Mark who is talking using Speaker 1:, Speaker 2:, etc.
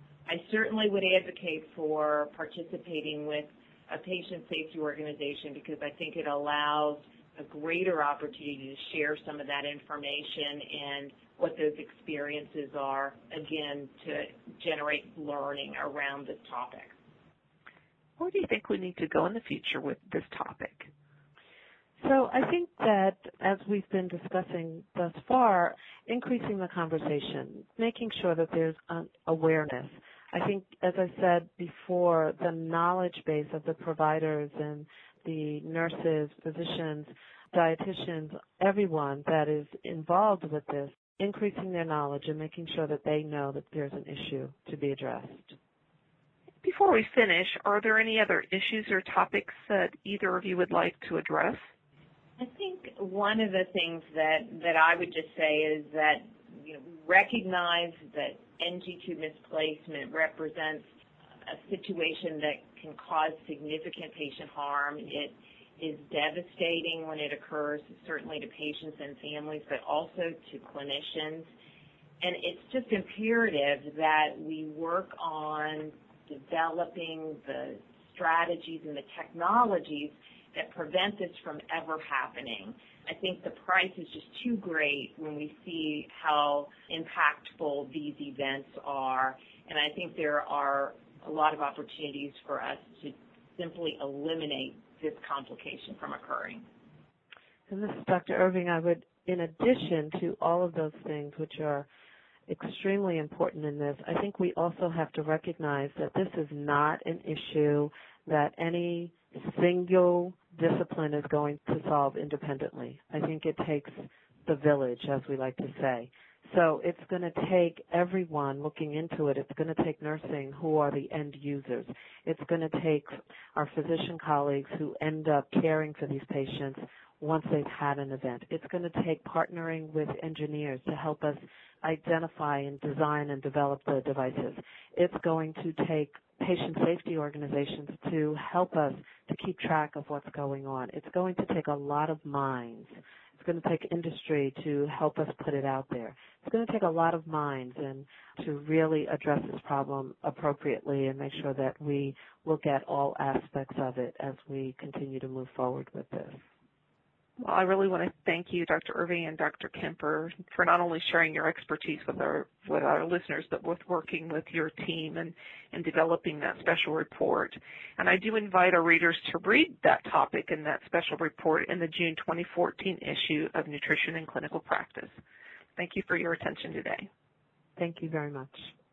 Speaker 1: I certainly would advocate for participating with a patient safety organization because I think it allows a greater opportunity to share some of that information and what those experiences are, again, to generate learning around this topic.
Speaker 2: Where do you think we need to go in the future with this topic?
Speaker 3: So I think that as we've been discussing thus far, increasing the conversation, making sure that there's awareness. I think, as I said before, the knowledge base of the providers and the nurses, physicians, dietitians, everyone that is involved with this, increasing their knowledge and making sure that they know that there's an issue to be addressed.
Speaker 2: Before we finish, are there any other issues or topics that either of you would like to address?
Speaker 1: I think one of the things that, that I would just say is that you know, recognize that NG tube misplacement represents a situation that can cause significant patient harm. It is devastating when it occurs, certainly to patients and families, but also to clinicians. And it's just imperative that we work on developing the strategies and the technologies that prevent this from ever happening. I think the price is just too great when we see how impactful these events are. And I think there are a lot of opportunities for us to simply eliminate this complication from occurring.
Speaker 3: And this is Dr. Irving. I would, in addition to all of those things which are extremely important in this. I think we also have to recognize that this is not an issue that any single discipline is going to solve independently. I think it takes the village, as we like to say. So it's going to take everyone looking into it. It's going to take nursing who are the end users. It's going to take our physician colleagues who end up caring for these patients once they've had an event. It's going to take partnering with engineers to help us identify and design and develop the devices. It's going to take patient safety organizations to help us to keep track of what's going on. It's going to take a lot of minds. It's going to take industry to help us put it out there. It's going to take a lot of minds and to really address this problem appropriately and make sure that we look at all aspects of it as we continue to move forward with this.
Speaker 2: Well, I really want to thank you, Dr. Irving and Dr. Kemper, for not only sharing your expertise with our with our listeners, but with working with your team and, and developing that special report. And I do invite our readers to read that topic in that special report in the June 2014 issue of Nutrition and Clinical Practice. Thank you for your attention today.
Speaker 3: Thank you very much.